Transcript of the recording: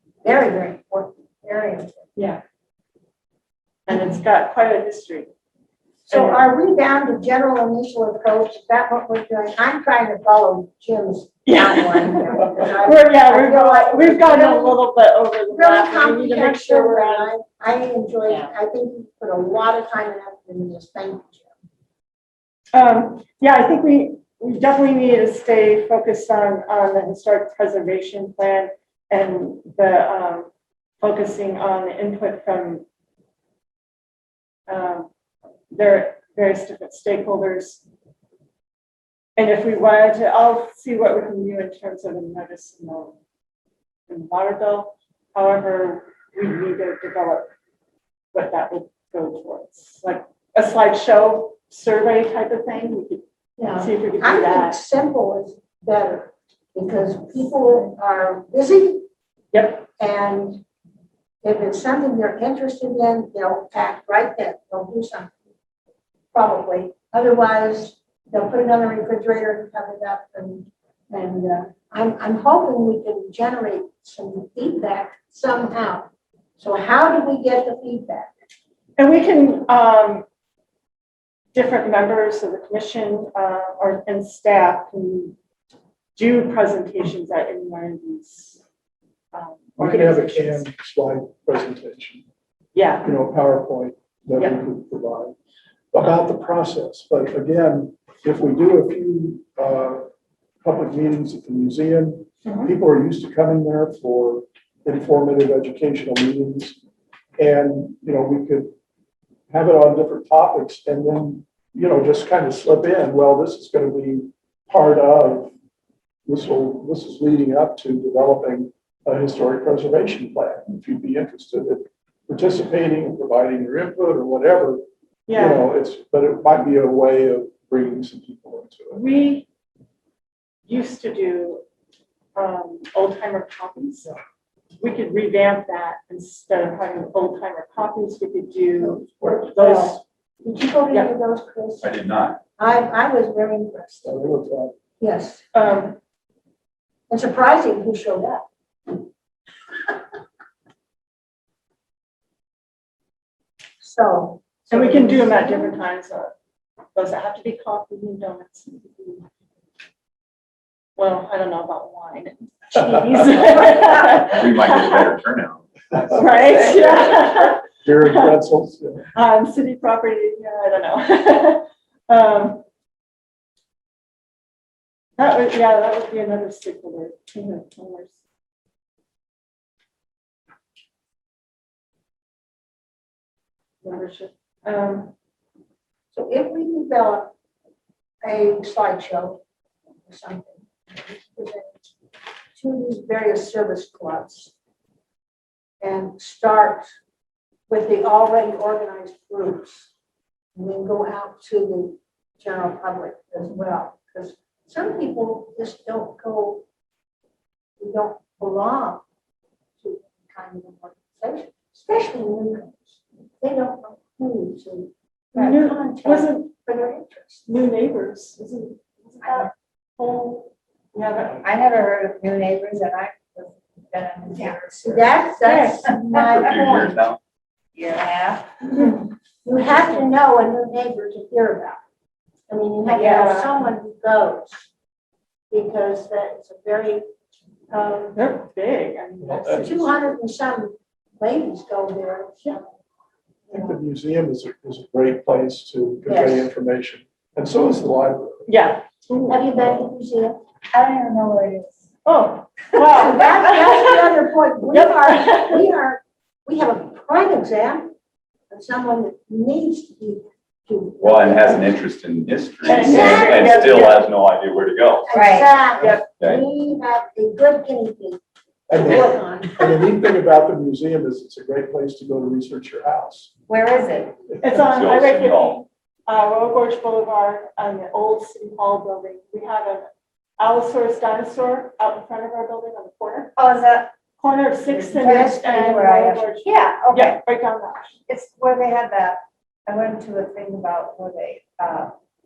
Very, very important area. Yeah. And it's got quite a history. So are we down to general initial approach? Is that what we're doing? I'm trying to follow Jim's outline here. I We're, yeah, I we've feel like gone, we've gone a really- little bit over the Really lap. and We need to make sure comprehensive, we're on. and I I enjoyed, Yeah. I think you put a lot of time and effort into this. Thank you, Jim. Um, yeah, I think we, we definitely need to stay focused on, on the historic preservation plan and the, um, focusing on the input from, um, their various different stakeholders. And if we wanted to, I'll see what we can do in terms of a notice in the, in the water bill. However, we need to develop what that would go towards, like a slideshow survey type of thing. We could Yeah. See if we could do I think that. simple is better because people are busy. Yep. And if it's something they're interested in, they'll act right then. They'll do something. Probably. Otherwise, they'll put it on the refrigerator and cover it up and, and uh, I'm, I'm hoping we can generate some feedback somehow. So how do we get the feedback? And we can, um, different members of the commission, uh, or, and staff can do presentations at any one of these. um, We could have a organizations. canned slide presentation, Yeah, you know, PowerPoint that we Yeah. could provide about the process. But again, if we do a few uh, public meetings at the museum, Mhm. people are used to coming there for informative educational meetings. And, you know, we could have it on different topics and then, you know, just kind of slip in, well, this is going to be part of, this will, this is leading up to developing a historic preservation plan. If you'd be interested in participating and providing your input or whatever, you yeah. know, it's, but it might be a way of bringing some people into it. We used to do, um, old timer copies. We could revamp that instead of having old timer copies. We could do those. Did you go to any of those, Chris? I did not. I, I was very impressed. So it uh, looks like- Yes. Um, And surprising who showed up. So. And we can do them at different times, uh, those that have to be coffee and donuts. Well, I don't know about wine and cheese. We might get a better turnout. Right, yeah, Beer and pretzels, yeah. on city property, yeah, I don't know. Um, That would, yeah, that would be another stakeholder, you know, owners. Membership, um. So if we develop a slideshow or something, present to these various service clubs and start with the already organized groups, and then go out to the general public as well, because some people just don't go, they don't belong to kind of an organization, especially newcomers. They don't know who to. New- contact Wasn't for their interest. new neighbors, isn't, isn't that whole? Yeah, but I never heard of new neighbors and I was been in the neighborhood for a That's, that's my For a few years point. now. year and a half. You have to know a new neighbor to hear about. I mean, you have to Yeah. have someone who goes. Because that's a very, um, they're big, I mean, Well, that's- that's- two hundred and some ladies go there. I think You the museum is, a- is a great place to convey Yes. information, and so is the library. yeah. know. Have you been to the museum? I don't even know where it is. Oh, So That's, that's wow. another point. We Yep. are, we are, we have a prime exam of someone that needs to be. to- Well, and has an interest in history And- and and still has no idea where to go. Right. Exactly. Okay. We have a good guinea pig to And the, work on. and the neat thing about the museum is it's a great place to go to research your house. Where is it? It's on Still Highway fifty, City uh, Hall. Royal Gorge Boulevard, on the old City Hall building. We had an Allosaurus dinosaur out in front of our building on the corner, Oh, is that? corner of Sixth and That's and where I Royal am. Gorge. Yeah, okay. Yeah, right down that. It's where they had that, I went to a thing about where they, uh,